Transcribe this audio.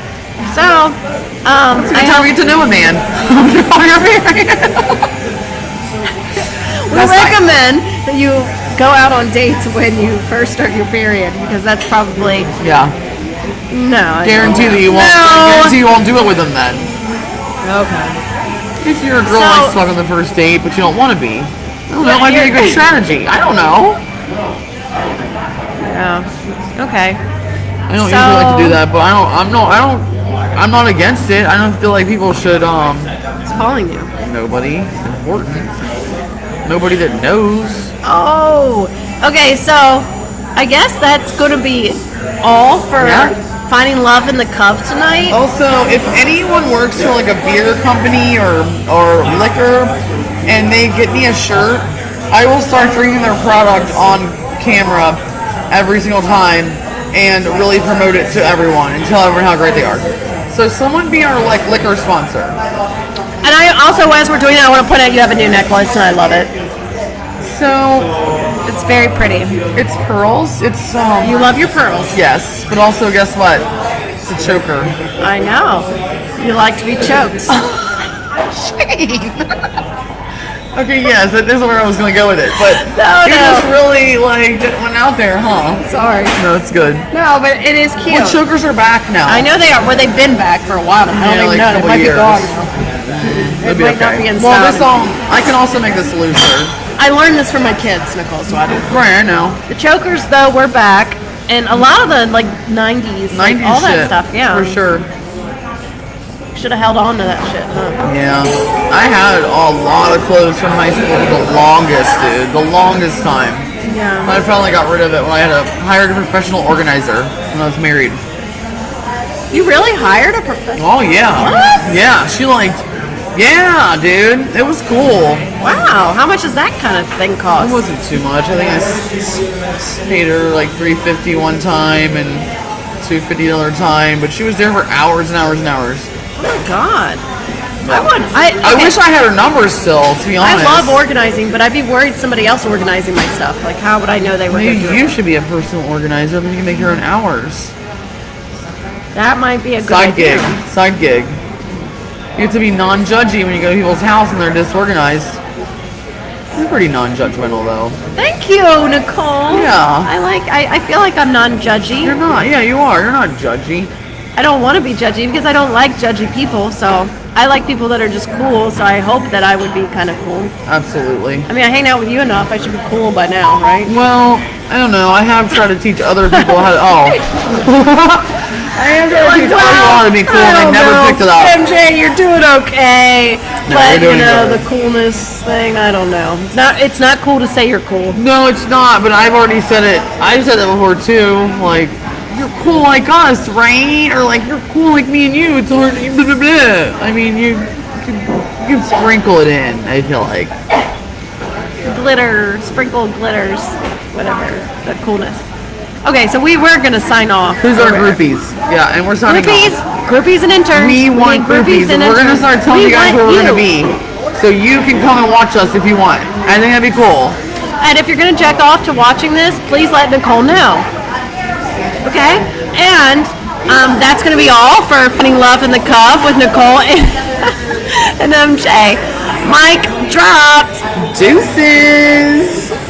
So, um, I That's how we get to know a man. On your period. We That's fine. recommend that you go out on dates when you first start your period because that's probably yeah. no. I Guarantee that you won't. No. Guarantee you won't do it with them then. don't- Okay. If you're a girl So- so, likes fuck on the first date, but you don't want to be, I don't know. Yeah, It might be a you're- good strategy. I don't know. Yeah. Okay. I don't usually like to So- do that, but I don't. I'm not. I don't. I'm not against it. I don't feel like people should. Um, It's calling you. nobody important. Nobody that knows. Oh. Okay. So I guess that's going to be all for Yeah. finding love in the cub tonight. Oh, Also, if anyone works for like a beer company or or liquor, and they get me a shirt, I will start drinking their product on camera every single time and really promote it to everyone and tell everyone how great they are. So someone be our like liquor sponsor. And I also, as we're doing that, I want to point out you have a new necklace and I love it. So It's very pretty. it's pearls. It's um. You love your pearls. Yes, but also guess what? It's a choker. I know. You like to be choked. Okay, yes, that is where I was gonna go with it, but No, you no. just really like just went out there, huh? Sorry. No, it's good. No, but it is cute. Well, chokers are back now. I know they are. Well, they've been back for a while. I Yeah, don't even like know. They couple might be years. gone. now. It'll might not be in Well, this style. all I can also make this looser. I learned this from my kids, Nicole. So I don't. Right, I know. The chokers, though, were back, and a lot of the like '90s, like, 90s all shit, that stuff. Yeah, for sure. Should have held on to that shit. Huh? Yeah, I had a lot of clothes from high school for the longest, dude. The longest time. Yeah. I finally got rid of it when I had a hired a professional organizer when I was married. You really hired a professional? Oh yeah. Yeah, she like Yeah, dude. It was cool. Wow. How much does that kind of thing It cost? wasn't too much. I think I s- s- paid her like 350 one time and 250 another time, but she was there for hours and hours and hours. oh my god. I want. I. I okay, wish I had her number still, to be I honest. love organizing, but I'd be worried somebody else organizing my stuff. Like, how would I know they were going Maybe to do you it? should be a personal organizer and you can make your own hours. That might be a good Mm-hmm. Side idea. gig. Side gig. You have to be non judgy when you go to people's house and they're disorganized. You're pretty non judgmental though. Thank you, Nicole. Yeah. I like. I, I feel like I'm non-judgy. You're not. Yeah, you are. You're not judgy. I don't want to be judgy because I don't like judgy people. So I like people that are just cool. So I hope that I would be kind of cool. Absolutely. I mean, I hang out with you enough. I should be cool by now, right? Well, I don't know. I have tried to teach other people how to. Oh. I am trying to teach other people how to be cool, and they never picked it up. MJ, you're doing okay. No, but you're doing you know, good. the coolness thing, I don't know. It's not it's not cool to say you're cool. No, it's not. But I've already said it. I've said it before too. Like, you're cool like us, right? Or like you're cool like me and you. It's hard. to- Blah, blah, blah. I mean, you can, you can sprinkle it in. I feel like. Glitter, sprinkled glitters, whatever. The coolness. Okay, so we were gonna sign off. Who's our groupies? Yeah, and we're starting. Groupies, Off. groupies and interns. We want need groupies, and we're gonna interns. start telling We you guys want where we're gonna you. be. So you can come and watch us if you want. I think that'd be cool. And if you're going to jack off to watching this, please let Nicole know. Okay? And um, that's going to be all for Putting Love in the Cup with Nicole and, and MJ. Mike dropped. Deuces.